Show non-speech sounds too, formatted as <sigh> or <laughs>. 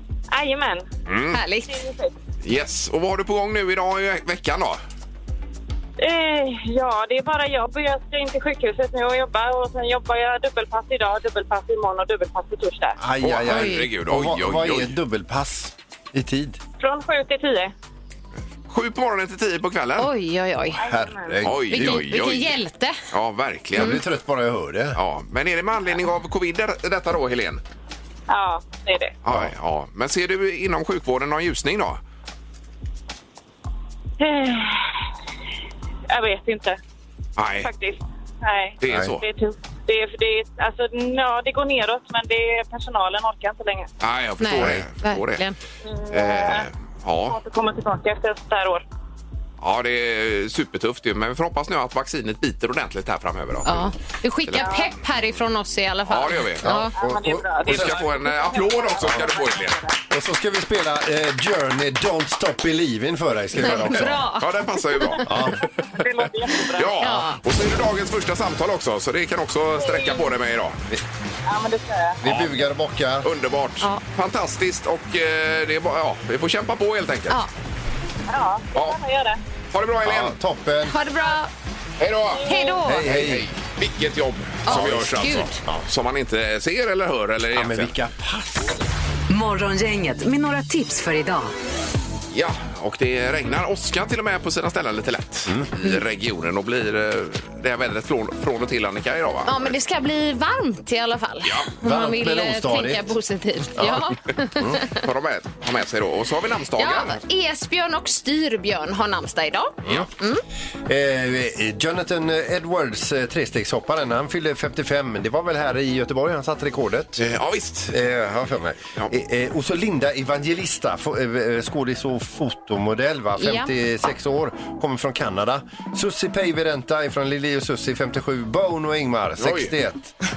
Jajamän. Mm. Härligt. yes. Och vad har du på gång nu idag i veckan då? Eh, ja, det är bara jobb och jag ska in till sjukhuset nu och jobba och sen jobbar jag dubbelpass idag, dubbelpass imorgon och dubbelpass på torsdag. Aj, Åh, aj, aj. herregud. Och Oj, vad- oj, Vad oj. är ett dubbelpass i tid? Från sju till tio. Sju på morgonen till tio på kvällen? Oj, oj, oj. Herregud. oj, Vilken, oj. vilken hjälte. Ja, verkligen. Jag blir trött bara jag hör det. Ja, men är det med anledning av covid där- detta då, Helen? Ja, det är det. Ja. ja. Men ser du inom sjukvården någon ljusning då? Eh, jag vet inte Nej, faktiskt. Nej. det är Nej. så. Det är tufft. Det, är, det, är, alltså, ja, det går neråt, men det är, personalen orkar inte längre. Nej, jag förstår Nej, det. Jag Förstår verkligen. Det. Eh, ja. Jag får komma tillbaka efter ett sånt här år. ja, det är supertufft ju. Men vi får hoppas nu att vaccinet biter ordentligt här framöver. Då. Mm. Ja. Du skickar pepp härifrån oss i alla fall. Ja, det gör vi. Ja. Ja, men det är bra. Du Det är ska bra. få en eh, applåd också. Ska du få, Helen. Och så ska vi spela eh, Journey Don't Stop Believin' för dig. Ska vi göra också. Bra. Ja, den passar <laughs> ju bra. Ja. Det låter jättebra. och så är det dagens första samtal också, så det kan också sträcka på dig med idag. Ja, men det ska jag. Vi bugar och bockar. Underbart. Ja. Fantastiskt och eh, det är bara, ja, vi får kämpa på helt enkelt. Ja. Ja, Ja. jag gör det. Ha det bra, Helen. Ja, toppen. Ha det bra. Hej då! Hej då. Hej, hej. Vilket jobb som Ja, görs gud. alltså. Som man inte ser eller hör eller Ja, men egentligen. vilka pass! Morgongänget med några tips för idag. Ja, och det regnar åska till och med på sina ställen lite lätt Mm. i regionen. Och blir eh, det här vädret från, från och till Annika idag va? Ja, men det ska bli varmt i alla fall. Ja, Om varmt man vill men eh, ostadigt. tänka positivt. Ja. Mm, Får de med, ha med sig då. Och så har vi namnsdagen. Ja, Esbjörn och Styrbjörn har namnsdag idag. Ja. Eh, Jonathan Edwards, eh, trestegshopparen, han fyllde 55. Det var väl här i Göteborg han satte rekordet? Eh, Ja, visst. Eh, har jag för mig. Ja. Eh, eh, och så Linda Evangelista, fo- eh, eh, skådis och fotomodell, va? Ja. 56 år, kommer från Kanada. Susie Päivärinta från Lili och Susie, 57. Bono och Ingmar, 61.